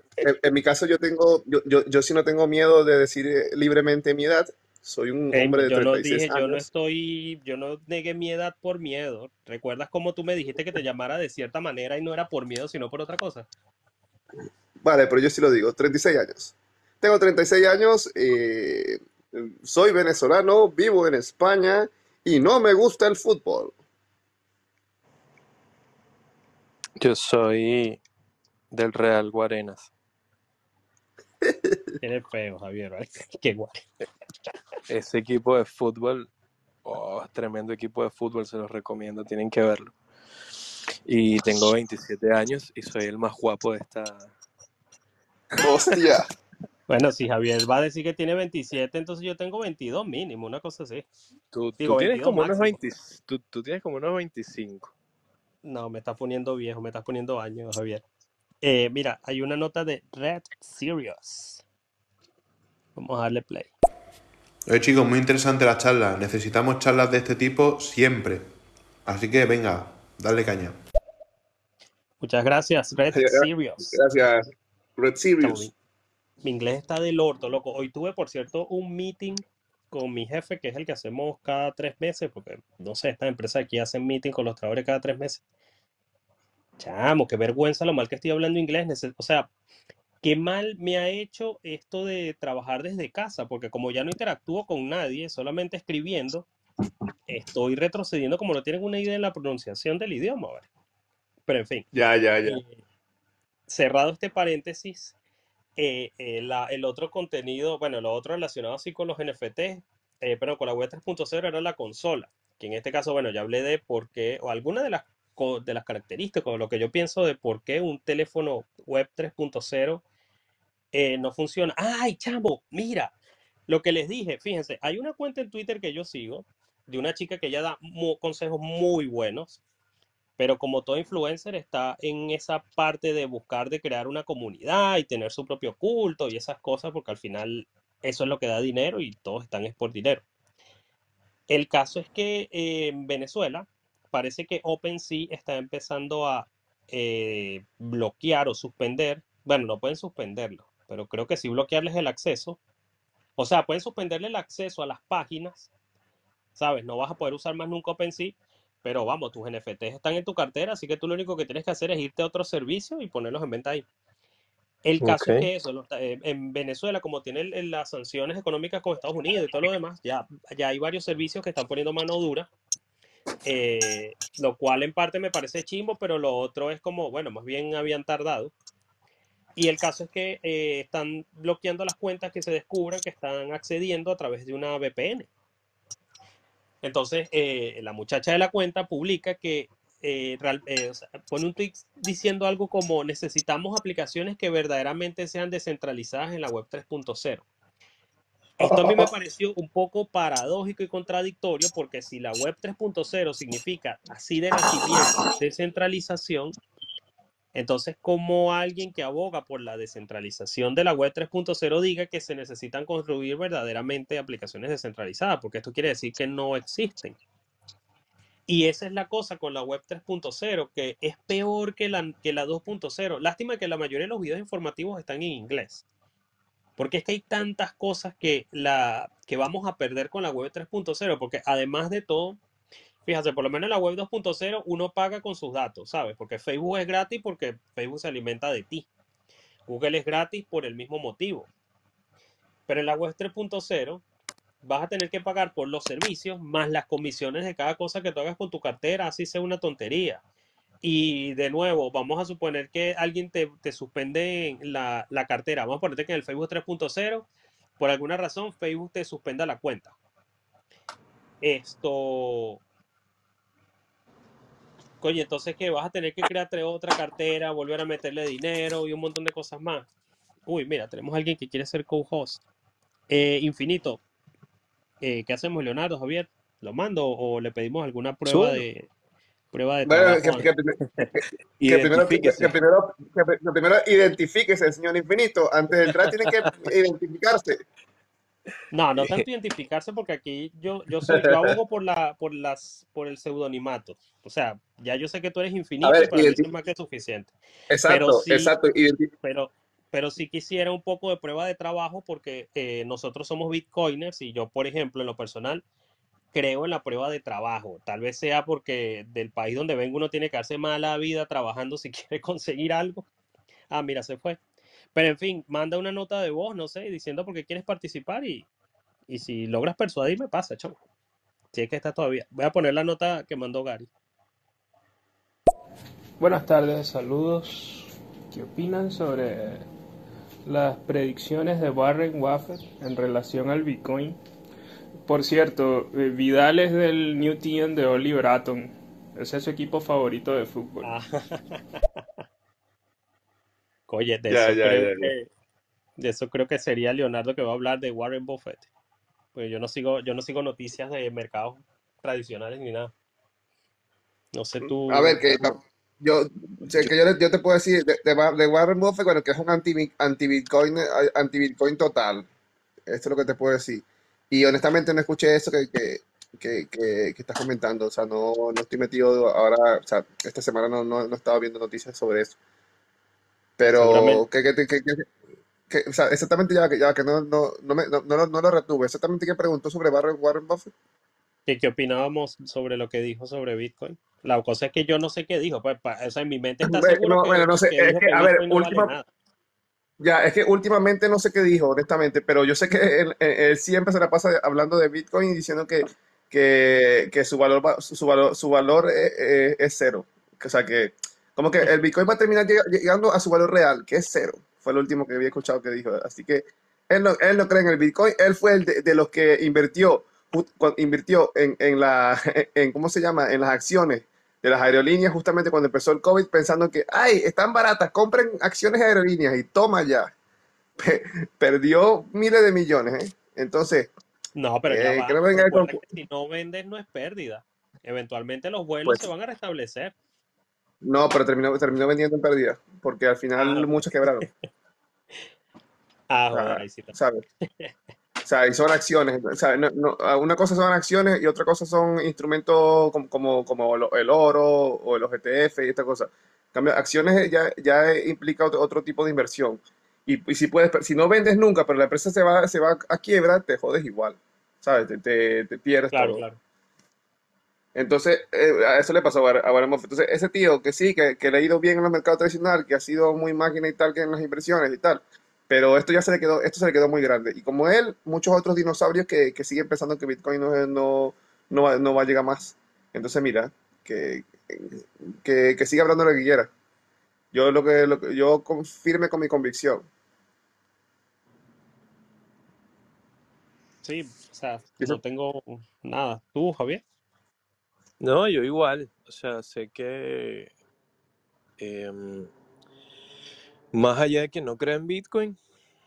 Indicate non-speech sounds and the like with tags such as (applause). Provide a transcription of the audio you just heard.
en, en mi caso yo tengo, yo, yo, yo sí no tengo miedo de decir eh, libremente mi edad. Soy un hombre de yo no 36 dije, yo no años. estoy, yo no negué mi edad por miedo. ¿Recuerdas cómo tú me dijiste que te llamara de cierta manera y no era por miedo, sino por otra cosa? Vale, pero yo sí lo digo, 36 años. Tengo 36 años, eh, soy venezolano, vivo en España y no me gusta el fútbol. Yo soy del Real Guarenas. Eres feo, Javier, ¿vale? (laughs) Qué guay. Ese equipo de fútbol, oh, tremendo equipo de fútbol, se los recomiendo, tienen que verlo. Y tengo 27 años y soy el más guapo de esta. Hostia. Bueno, si Javier va a decir que tiene 27, entonces yo tengo 22 mínimo, una cosa así. Tú, tienes 22 como unos máximo. 20, tú, tú tienes como unos 25. No, me estás poniendo viejo, me estás poniendo años, Javier. Eh, mira, hay una nota de Red Serious. Vamos a darle play. Oye chicos, muy interesante la charla. Necesitamos charlas de este tipo siempre. Así que venga, dale caña. Muchas gracias, Red Serious. Gracias, Red Sirius. mi, mi inglés está del orto, loco. Hoy tuve, por cierto, un meeting con mi jefe, que es el que hacemos cada tres meses, porque no sé, estas empresas aquí hacen meeting con los trabajadores cada tres meses. Chamo, qué vergüenza lo mal que estoy hablando inglés. O sea, qué mal me ha hecho esto de trabajar desde casa, porque como ya no interactúo con nadie, solamente escribiendo, estoy retrocediendo como no tienen una idea en la pronunciación del idioma, ¿vale? Pero en fin. Ya, ya, ya. Eh, cerrado este paréntesis, eh, eh, la- el otro contenido, bueno, lo otro relacionado así con los NFT, eh, pero con la web 3.0 era la consola, que en este caso, bueno, ya hablé de por qué, o alguna de las, de las características, o lo que yo pienso de por qué un teléfono web 3.0 eh, no funciona. ¡Ay, chamo! Mira, lo que les dije, fíjense, hay una cuenta en Twitter que yo sigo de una chica que ya da consejos muy buenos Pero como todo influencer está en esa parte de buscar de crear una comunidad y tener su propio culto y esas cosas, porque al final eso es lo que da dinero y todos están es por dinero. El caso es que eh, en Venezuela parece que OpenSea está empezando a eh, bloquear o suspender, bueno, no pueden suspenderlo, pero creo que sí bloquearles el acceso. O sea, pueden suspenderle el acceso a las páginas, ¿sabes? No vas a poder usar más nunca OpenSea, pero vamos, tus NFTs están en tu cartera, así que tú lo único que tienes que hacer es irte a otro servicio y ponerlos en venta ahí. El caso es que eso, eh, en Venezuela, como tiene el- el- las sanciones económicas con Estados Unidos y todo lo demás, ya, ya hay varios servicios que están poniendo mano dura, eh, lo cual en parte me parece chimbo, pero lo otro es como, bueno, más bien habían tardado. Y el caso es que eh, están bloqueando las cuentas que se descubran que están accediendo a través de una VPN. Entonces, eh, la muchacha de la cuenta publica que pone un tweet diciendo algo como necesitamos aplicaciones que verdaderamente sean descentralizadas en la web 3.0. Esto a mí me (laughs) pareció un poco paradójico y contradictorio porque si la web 3.0 significa así de nacimiento descentralización, entonces como alguien que aboga por la descentralización de la web 3.0 diga que se necesitan construir verdaderamente aplicaciones descentralizadas, porque esto quiere decir que no existen. Y esa es la cosa con la web 3.0, que es peor que la, que la 2.0. Lástima que la mayoría de los videos informativos están en inglés. Porque es que hay tantas cosas que, la, que vamos a perder con la web 3.0, porque además de todo, fíjate, por lo menos en la web 2.0 uno paga con sus datos, ¿sabes? Porque Facebook es gratis porque Facebook se alimenta de ti. Google es gratis por el mismo motivo. Pero en la web 3.0 vas a tener que pagar por los servicios más las comisiones de cada cosa que tú hagas con tu cartera, así sea una tontería. Y de nuevo, vamos a suponer que alguien te, te suspende la, la cartera. Vamos a ponerte que en el Facebook 3.0, por alguna razón, Facebook te suspenda la cuenta. Esto. Coño, entonces que vas a tener que crearte otra cartera, volver a meterle dinero y un montón de cosas más. Uy, mira, tenemos a alguien que quiere ser co-host. Eh, Infinito, eh, ¿qué hacemos, Leonardo, Javier? ¿Lo mando o le pedimos alguna prueba de prueba de Bueno, que, que primer- que primero, (laughs) que, primero, que, pri- que primero identifíquese, señor Infinito. Antes de entrar tiene que identificarse. No, no tanto identificarse porque aquí yo, yo soy, yo abogo por la, por las, por el pseudonimato. O sea, ya yo sé que tú eres infinito ver, para mí es más que suficiente. exacto, Pero sí, exacto. pero, pero sí quisiera un poco de prueba de trabajo porque eh, nosotros somos bitcoiners y yo, por ejemplo, en lo personal, creo en la prueba de trabajo. Tal vez sea porque del país donde vengo uno tiene que hacerse mala vida trabajando (laughs) si quiere conseguir algo. Ah, mira, se fue. Pero en fin, manda una nota de voz, no sé, diciendo por qué quieres participar y, y si logras persuadirme, pasa, chavo. Si es que está todavía. Voy a poner la nota que mandó Gary. Buenas tardes, saludos. ¿Qué opinan sobre las predicciones de Warren Buffett en relación al Bitcoin? Por cierto, eh, Vidal es del New Team de Oliver Atom. Ese es su equipo favorito de fútbol. Ah, (laughs) Oye, de Ya, eso ya, creo ya, ya. que de eso creo que sería Leonardo que va a hablar de Warren Buffett. Pues yo no sigo, yo no sigo noticias de mercados tradicionales ni nada. No sé A tú. ver, que yo, sé que yo, le- yo te puedo decir de, de Wa- de Warren Buffett, bueno, que es un anti- anti-Bitcoin anti total. Esto es lo que te puedo decir. Y honestamente no escuché eso que, que, que, que- que estás comentando. O sea, no, no estoy metido ahora, o sea, esta semana no, no, no he estado viendo noticias sobre eso. Pero, que, que, que, que- que- o sea, exactamente ya, que ya que no, no, no, me, no, no lo, no lo retuve. Exactamente qué preguntó sobre Warren, Warren Buffett. ¿Qué, qué opinábamos sobre lo que dijo sobre Bitcoin? La cosa es que yo no sé qué dijo. Pues, pa- o sea, en mi mente está Bueno, seguro no, que, bueno, no sé, que es dijo que, que a ver, Bitcoin no vale última, nada. Ya, es que últimamente no sé qué dijo, honestamente, pero yo sé que él, él- él siempre se la pasa hablando de Bitcoin y diciendo que, que, que su valor, va- su, su valor, su valor es, es- es cero. O sea, que como que el Bitcoin va a terminar lleg- llegando a su valor real, que es cero. Fue lo último que había escuchado que dijo. Así que él no, él no cree en el Bitcoin. Él fue el de, de los que invirtió, ju- invirtió en, en la, (laughs) en, ¿cómo se llama? En las acciones de las aerolíneas justamente cuando empezó el COVID, pensando que, ay, están baratas, compren acciones de aerolíneas y toma ya. (laughs) Pe- perdió miles de millones, ¿eh? Entonces, No, pero ya eh, va. que con... Si no vendes no es pérdida. Eventualmente los vuelos Pues, se van a restablecer. No, pero terminó, terminó vendiendo en pérdida, porque al final Ah, muchos quebraron. (laughs) ah, joder, ahí sí. ¿sabes? (laughs) O sea, y son acciones. O sea, no- no, ah, una cosa son acciones y otra cosa son instrumentos como, como, como el oro o los ETF y esta cosa. En cambio, acciones ya, ya implica otro, otro tipo de inversión. Y, y si puedes, si no vendes nunca, pero la empresa se va, se va a quiebra, te jodes igual. ¿Sabes? Te, te, te pierdes Claro, todo. claro. Entonces, eh, a eso le pasó a a Warren Buffett. Entonces, ese tío que sí, que, que le ha ido bien en los mercados tradicionales, que ha sido muy máquina y tal, que en las inversiones y tal, pero esto ya se le quedó, esto se le quedó muy grande. Y como él, muchos otros dinosaurios que, que siguen pensando que Bitcoin no, no, no va, no va a llegar más. Entonces, mira, que, que, que siga hablando lo que quiera. Yo lo que, lo que- yo confirme con mi convicción. Sí, o sea, no tengo nada. ¿Tú, Javier? No, yo igual. O sea, sé que em, más allá de que no crea en Bitcoin,